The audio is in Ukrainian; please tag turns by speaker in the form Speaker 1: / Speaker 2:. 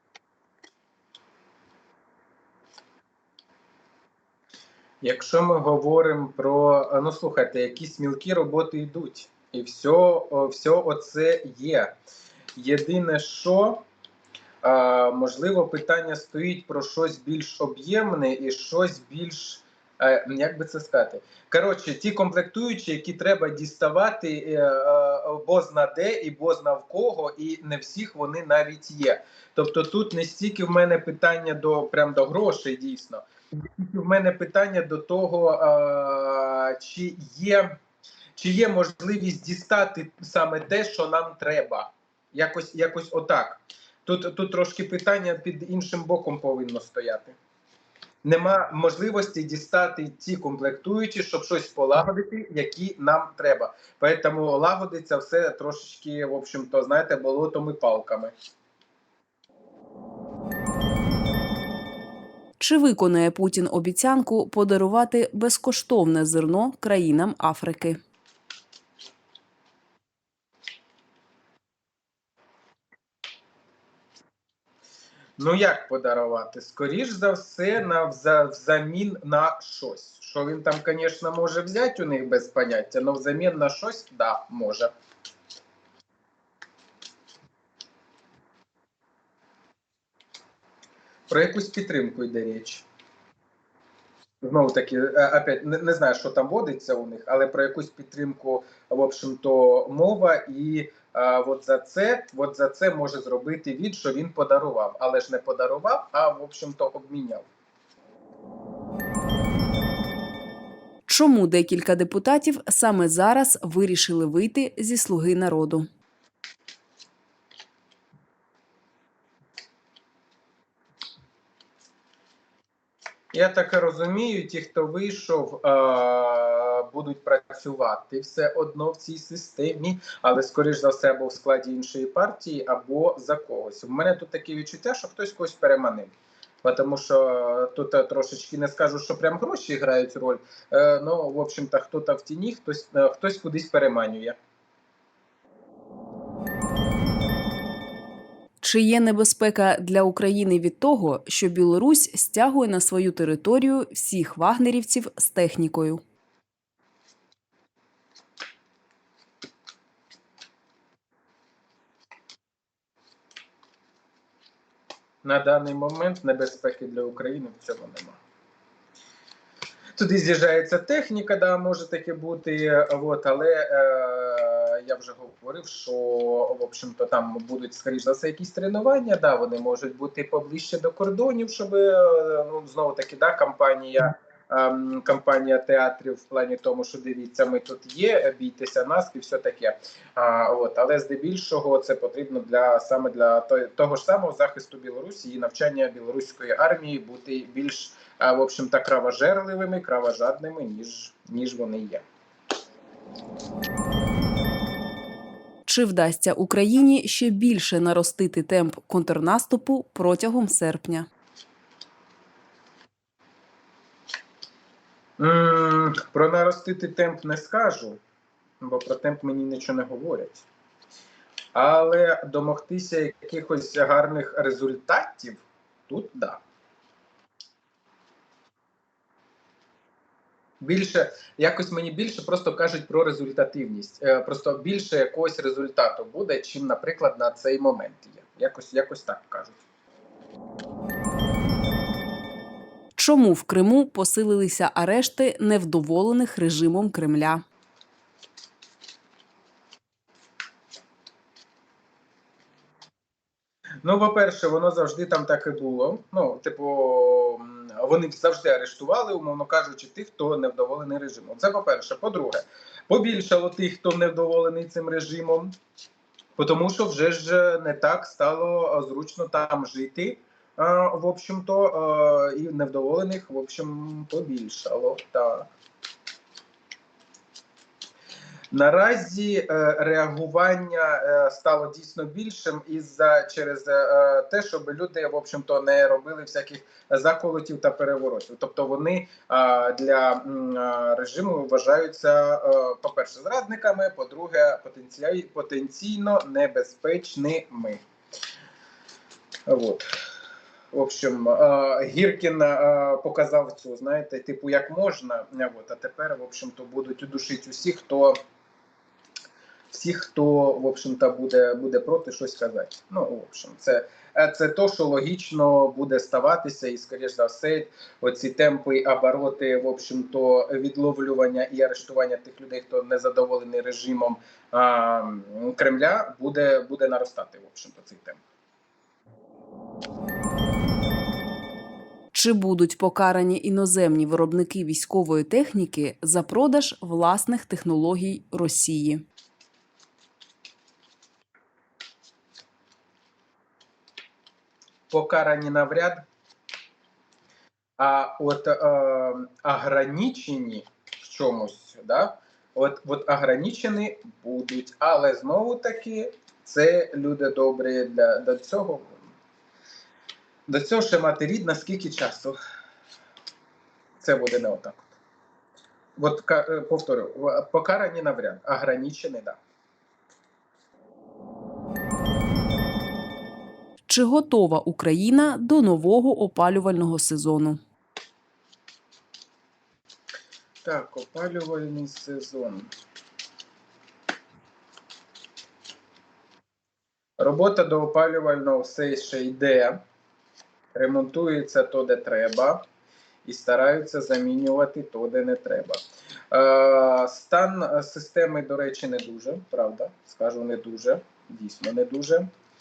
Speaker 1: Якщо ми говоримо про ну слухайте, якісь мілкі роботи йдуть, і все, все оце є. Єдине, що можливо, питання стоїть про щось більш об'ємне і щось більш. Як би це сказати? Коротше, ті комплектуючі, які треба діставати е, е, бозна де і бозна в кого, і не всіх вони навіть є. Тобто тут не стільки в мене питання до прям до грошей, дійсно. В мене питання до того, чи є, чи є можливість дістати саме те, що нам треба. Якось, якось отак. Тут, тут трошки питання під іншим боком повинно стояти. Нема можливості дістати ті комплектуючі, щоб щось полагодити, які нам треба. Тому лагодиться все трошечки, в общем-то, знаєте, болотом і палками.
Speaker 2: Чи виконає Путін обіцянку подарувати безкоштовне зерно країнам Африки?
Speaker 1: Ну як подарувати? Скоріш за все, на взамін на щось. Що він там, звісно, може взяти у них без поняття, але взамін на щось, да, може. Про якусь підтримку йде річ. Знову таки, е, опять не, не знаю, що там водиться у них, але про якусь підтримку, в общем-то, мова, і от за це, от за це може зробити від, що він подарував, але ж не подарував, а в общем-то обміняв.
Speaker 2: Чому декілька депутатів саме зараз вирішили вийти зі слуги народу?
Speaker 1: Я так розумію, ті, хто вийшов, е, будуть працювати все одно в цій системі, але скоріш за все або в складі іншої партії, або за когось. У мене тут таке відчуття, що хтось когось переманив. Тому що тут е, трошечки не скажу, що прям гроші грають роль. Е, ну, в общем-то, хто-то в тіні, хтось, е, хтось кудись переманює.
Speaker 2: Чи є небезпека для України від того, що Білорусь стягує на свою територію всіх вагнерівців з технікою?
Speaker 1: На даний момент небезпеки для України в цьому немає. Туди з'їжджається техніка, да, може таке бути. От, але е, я вже говорив, що в общем-то там будуть скоріш за все якісь тренування. Да, вони можуть бути поближче до кордонів, щоб е, ну знову таки да, кампанія. Ем, Кампанія театрів в плані тому, що дивіться, ми тут є, бійтеся нас і все таке. А, от, але здебільшого це потрібно для саме для того ж самого захисту Білорусі і навчання білоруської армії бути більш а, в общем-то, кровожерливими, кровожадними, ніж, ніж вони є.
Speaker 2: Чи вдасться Україні ще більше наростити темп контрнаступу протягом серпня?
Speaker 1: Про наростити темп не скажу, бо про темп мені нічого не говорять. Але домогтися якихось гарних результатів тут да. Більше, якось мені більше просто кажуть про результативність. Е, Просто більше якогось результату буде, чим, наприклад, на цей момент є. Якось, якось так кажуть.
Speaker 2: Чому в Криму посилилися арешти невдоволених режимом Кремля?
Speaker 1: Ну, по-перше, воно завжди там так і було. Ну, типу, вони завжди арештували, умовно кажучи, тих, хто невдоволений режимом. Це по-перше. По-друге, побільшало тих, хто невдоволений цим режимом, тому що вже ж не так стало зручно там жити. Е, В общем-то, е, і невдоволених, в общем, побільшало. Наразі е, реагування стало дійсно більшим із-за через е, те, щоб люди, в общем-то, не робили всяких заколотів та переворотів. Тобто вони для режиму вважаються, е, по-перше, зрадниками, по-друге, потенційно небезпечними. Вот. В общем, Гіркін показав цю, знаєте, типу, як можна. От, а тепер, в общем-то, будуть удушити усіх, хто всіх, хто в общем-то, буде, буде проти щось казати. Ну, в общем, це, це то, що логічно буде ставатися, і, скоріш за все, оці темпи, обороти, в общем-то, відловлювання і арештування тих людей, хто не задоволений режимом а, Кремля, буде, буде наростати, в общем-то, цей темп.
Speaker 2: Чи будуть покарані іноземні виробники військової техніки за продаж власних технологій Росії?
Speaker 1: покарані навряд, а от е, в чомусь, да? от, от ограничені будуть. Але знову таки, це люди добрі для до цього. До цього ще мати рід, наскільки часу це буде не отак. От, е, повторю, покарані навряд, ограничені, так. Да.
Speaker 2: Чи готова Україна до нового опалювального сезону?
Speaker 1: Так, опалювальний сезон. Робота до опалювального все ще йде. Ремонтується то, де треба, і стараються замінювати то, де не треба. Е, стан е, системи, до речі, не дуже, правда, скажу не дуже, дійсно не дуже.